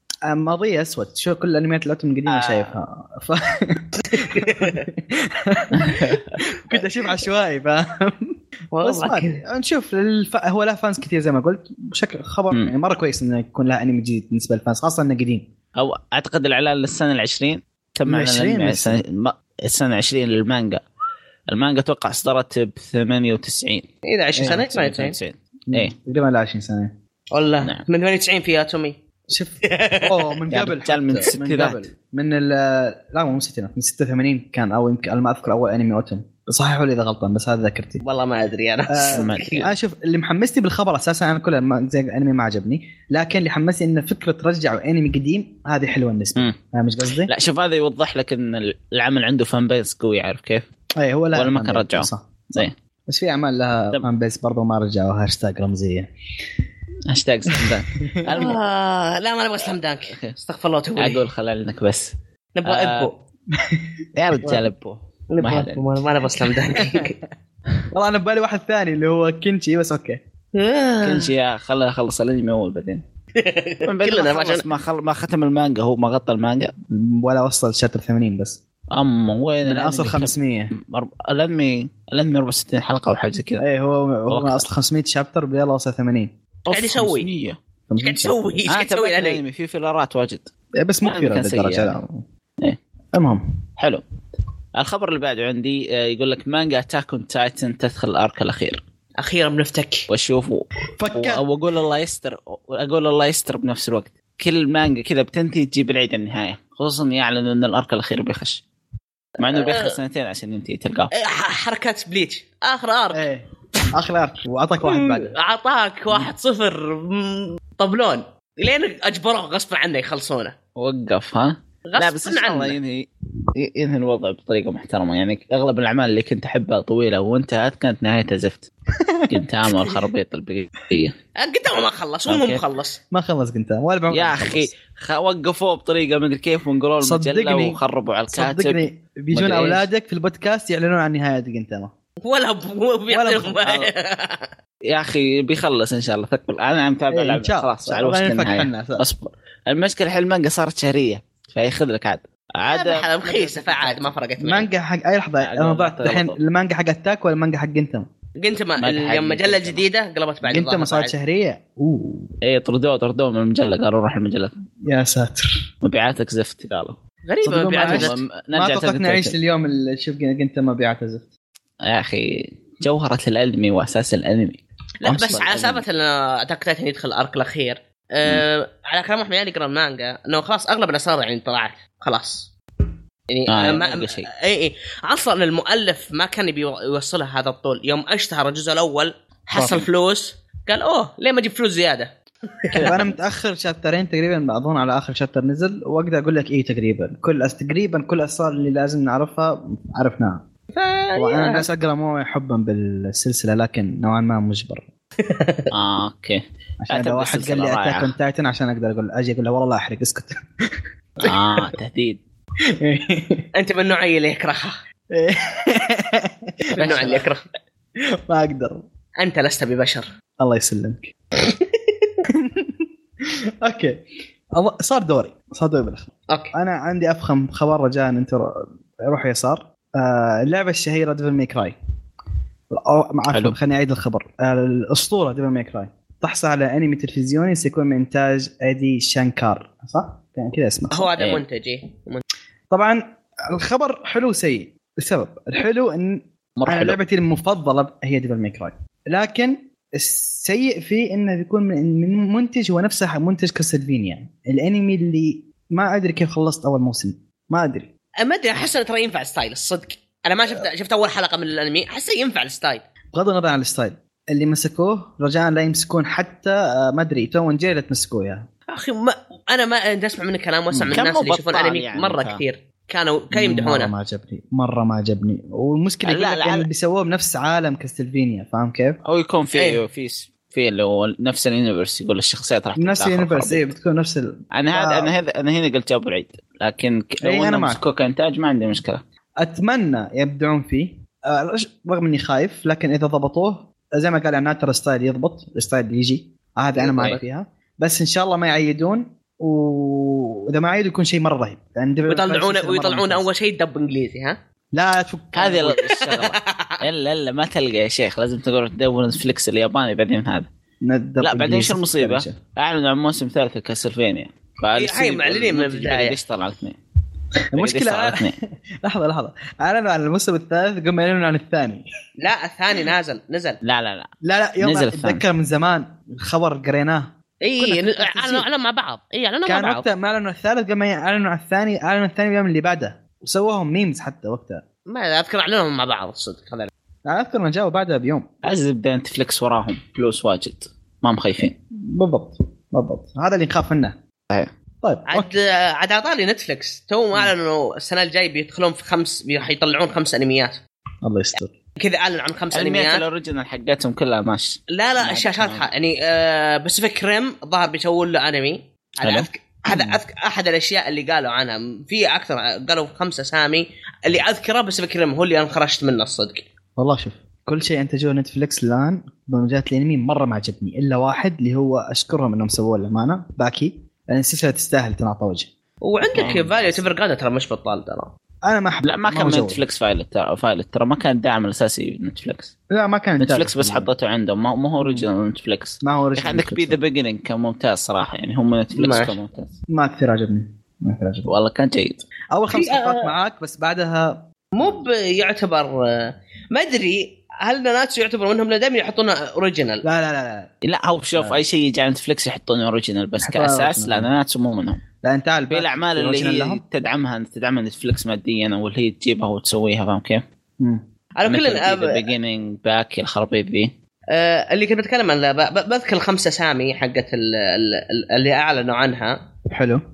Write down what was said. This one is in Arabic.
ماضية اسود شو كل الانميات الاتوم القديمه آه. آه. شايفها ف... كنت اشوف عشوائي فاهم بس ما والله أدري. نشوف الف... هو له فانز كثير زي ما قلت بشكل خبر مم. يعني مره كويس انه يكون له انمي جديد بالنسبه للفانز خاصه انه قديم او اعتقد الاعلان للسنه العشرين تم اعلان 20 الأنمي على بس. السنه ما- السنه 20 للمانجا المانجا اتوقع اصدرت ب 98 اذا 20 سنه 98 98 إيه. تقريبا له 20 سنه والله نعم. من 98 في اتومي شوف اوه من يا قبل رجال يعني من حتى. الستينات. قبل. من ال لا مو من الستينات من 86 كان او يمكن انا ما اذكر اول انمي اوتم صححوا لي اذا غلطان بس هذا ذاكرتي والله ما ادري انا آه، ما أدري. انا شوف اللي محمسني بالخبر اساسا انا كل ما- زي الانمي ما عجبني لكن اللي حمسني انه فكره رجعوا انمي قديم هذه حلوه بالنسبه مم. لي فاهم ايش قصدي؟ لا شوف هذا يوضح لك ان العمل عنده فان بيس قوي عارف كيف؟ اي إيه، هو لا ولا ما فان كان بيس، رجعوا. صح زين بس في اعمال لها تم. فان بيس برضه ما رجعوا هاشتاج رمزيه هاشتاج سندان المهم آه لا ما نبغى سلام دانك استغفر الله وتوب إليه. اقول خلال انك بس نبغى آه، ابو يا رجال ابو نبغى حد ابو ما- ما نبغى سلام دانك والله انا ببالي واحد ثاني اللي هو كينشي بس اوكي آه. كل شيء يا خلنا اخلص الانمي اول بعدين من بعد كلنا ما ما خلص- ما خل... ما ختم المانجا هو ما غطى المانجا ولا وصل شابتر 80 بس اما وين من الأنمي اصل كان؟ 500 أرب- الانمي الانمي 64 حلقه او حاجه زي كذا اي إيه، هو هو من أوكي. اصل 500 شابتر يلا وصل 80 قاعد يعني يسوي. 500. ايش قاعد تسوي؟ ايش آه قاعد تسوي تسوي الانمي؟ الانمي آه، في فيلرات واجد إيه، بس مو يعني كبيره كان سيء للدرجه يعني. لا إيه. المهم حلو الخبر اللي بعده عندي آه، يقول لك مانجا اتاك اون تايتن تدخل الارك الاخير اخيرا بنفتك واشوف و- فكر واقول الله يستر واقول الله يستر بنفس الوقت كل مانجا كذا بتنتهي تجيب العيد على النهايه خصوصا يعلن ان الارك الاخير بيخش مع انه بياخذ آه. سنتين عشان ينتهي تلقاه إيه، ح- حركات بليتش اخر آه، ارك ايه اخر ارك واعطاك واحد بعد اعطاك واحد صفر مم، طبلون لين اجبروه غصب عنه يخلصونه وقف ها لا بس ان غصب شاء الله عنه ينهي ي- ينهي الوضع بطريقه محترمه يعني اغلب الاعمال اللي كنت احبها طويله وانتهت كانت نهايتها زفت كنت امل خرابيط البقيه قدامه ما خلص ومو أوكي. مخلص ما خلص قلت ولا بعمر يا ما خلص. اخي خ- وقفوه بطريقه مدري كيف ونقلوا المجله صدقني- وخربوا على الكاتب صدقني بيجون مدري إيش. اولادك في البودكاست يعلنون عن نهايه جنتاما ولا ب- مو بيعطيهم يا اخي بيخلص ان شاء الله ثقل انا متابع إيه، اللعبة ان شاء الله خلاص على وشك النهايه اصبر المشكله الحين المانجا صارت شهريه فياخذ لك عاد عاد هذا رخيصه فعاد ما فرقت معي المانجا حق اي لحظه أقول انا لك ضعت غلط. الحين المانجا حق اتاك ولا المانجا حق جنتاما قلت ما ما في حاجة يوم مجله جنتما. جديده قلبت بعد جنتاما الظاهر صارت بعد. شهريه اوه اي إيه، طردوه طردوه من المجله قالوا روح المجله يا ساتر مبيعاتك زفت قالوا غريبه صدقوا مبيعات معلش. جت. م- ما نرجع توقعت تاكن نعيش تايتن. لليوم اللي شوف جنتاما بيعته زفت يا اخي جوهره الانمي واساس الانمي لا أصلاً بس على الأنمي. سالفه ان اتاك تايتن يدخل الارك الاخير أه على كلام احمد يعني يقرا المانجا انه خلاص اغلب الاسرار يعني طلعت خلاص يعني آه، آه يعني ما ما بقى شيء. اي اي اصلا المؤلف ما كان يبي يوصلها هذا الطول يوم اشتهر الجزء الاول حصل صافي. فلوس قال اوه ليه ما اجيب فلوس زياده؟ انا متاخر شابترين تقريبا اظن على اخر شابتر نزل واقدر اقول لك ايه تقريبا كل أس- تقريبا كل الاسرار اللي لازم نعرفها عرفناها أيوة. وانا فا الناس اقرا مو حبا بالسلسله لكن نوعا ما مجبر آه، اوكي عشان أعتبر لو واحد قال لي السلسلة رائعة. اتاك اون تايتن عشان اقدر اقول اجي اقول له والله لا احرق اسكت اه تهديد انت من النوع اللي يكرهها من النوع اللي يكره ما اقدر انت لست ببشر الله يسلمك اوكي أظ- صار دوري صار دوري بالاخير اوكي انا عندي افخم خبر رجاء انت رو- روح يسار آه، اللعبه الشهيره ديفل ميك راي حلو. معكم خليني اعيد الخبر آه، الاسطوره ديفل ميك راي تحصل على انمي تلفزيوني سيكون من انتاج ادي شانكار صح؟ يعني كذا اسمه هو هذا إيه. منتجي طبعا الخبر حلو سيء السبب الحلو ان مره انا حلو لعبتي المفضله هي ديفل ميك راي لكن السيء فيه انه بيكون من من منتج هو نفسه حق منتج كاستلفينيا الانمي اللي ما ادري كيف خلصت اول موسم ما ادري ما ادري احس انه ترى ينفع الستايل الصدق انا ما شفت شفت اول حلقه من الانمي احسه ينفع الستايل بغض النظر عن الستايل اللي مسكوه رجاء لا يمسكون حتى آه، ما ادري تو وانجيل لا تمسكوه اياها اخي ما انا ما أنا اسمع منك كلام واسمع من كم الناس اللي يشوفون بطال انمي يعني مره ف- كثير كانوا كانوا مره يمدحونه ما عجبني مره ما عجبني والمشكله لا، لا لا، لا يعني لا. بيسووه بنفس عالم كاستلفينيا فاهم كيف؟ او يكون في إيه. في في اللي هو نفس اليونيفرس يقول الشخصيات راح نفس تتداخل اليونيفرس خرابيط. إيه، بتكون نفس ال... انا هذا آه. انا هذا انا هنا قلت جابوا العيد لكن ك- لو إيه، أنا انهم معك. مسكوه كانتاج ما عندي مشكله اتمنى يبدعون فيه آه، رغم اني خايف لكن اذا ضبطوه زي ما قال عناد ترى ستايل يضبط الستايل يجي هذا انا معك طيب. فيها بس ان شاء الله ما يعيدون واذا ما عيدوا يكون شيء مره رهيب يعني ويطلعون مرة ويطلعون ممتاز. اول شيء دب انجليزي ها لا تفك هذه ال- الشغله الا الا ما تلقى يا شيخ لازم تقول تدور نتفلكس الياباني بعدين هذا ندب لا، بعدين إنجليزي. شو المصيبة؟ اعلنوا عن موسم ثالث لكاسلفينيا إيه، معلنين من البداية. يشتغل على الاثنين المشكلة على الاثنين لحظه لحظه اعلنوا عن الموسم الثالث قبل ما يعلنوا عن الثاني لا الثاني نازل نزل لا لا لا لا لا يوم نزل الثاني. اتذكر من زمان الخبر قريناه اي كنا في اعلنوا التسجيل. اعلنوا مع بعض اي اعلنوا مع كان بعض وقتها ما اعلنوا الثالث قبل ما يعلنوا عن الثاني اعلنوا الثاني اليوم اللي بعده وسووهم ميمز حتى وقتها ما اذكر اعلنوهم مع بعض الصدق هذا انا اذكر انه جاوا بعدها بيوم عزز بداية نتفلكس وراهم فلوس واجد ما هم خايفين بالضبط بالضبط هذا اللي نخاف منه صحيح. طيب أوكي. عاد عاد على طاري نتفلكس تو اعلنوا السنه الجايه بيدخلون في خمس بيطلعون خمس انميات الله يستر كذا اعلن عن خمس انميات انميات الاوريجنال حقتهم كلها ماش لا لا ما الشاشات أدري. حق- يعني آه باسيفيك ريم ظهر بيسوون له انمي هذا حلو. أذك... هذا أذك... احد الاشياء اللي قالوا عنها في اكثر قالوا خمسة اسامي اللي اذكره باسيفيك ريم هو اللي انا خرجت منه الصدق والله شوف كل شيء انتجوه نتفلكس الان بمجال الانمي مره ما عجبني الا واحد اللي هو اشكرهم انهم سووه للامانه باكي لان السلسله تستاهل تنعطى وجه وعندك آه. فاليو تيفر ترى مش بطال ترى انا ما احب لا ما كان هو من جوي. نتفلكس فايلت ترى فايلت ترى ما كان الدعم الاساسي نتفلكس لا ما كان نتفلكس بس دارك. حطته عنده ما ما هو اوريجنال نتفلكس ما هو يا اخي original عندك بي ذا Netflix. بيجننج كان ممتاز صراحه يعني هم نتفلكس ماشي. كان ممتاز ما كثير عجبني ما كثير عجبني والله كان جيد اول خمس في- آه، حلقات معاك بس بعدها مو ب- يعتبر آه، ما ادري هل ناناتسو يعتبر منهم لأن دائما يحطونه لا اوريجنال لا لا لا, لا هو شوف اي شيء يجي على نتفلكس يحطون اوريجنال بس يحطون كاساس original. لا ناتسو مو منهم لا انت عارف في الاعمال اللي original هي لهم؟ تدعمها تدعمها نتفلكس ماديا او اللي هي تجيبها وتسويها فاهم كيف؟ مم. على كل إيه آه، بيجننج باك الخرابيط ذي آه، اللي كنت بتكلم عنها ب- ب- بذكر الخمسه سامي حقت ال- ال- ال- اللي اعلنوا عنها حلو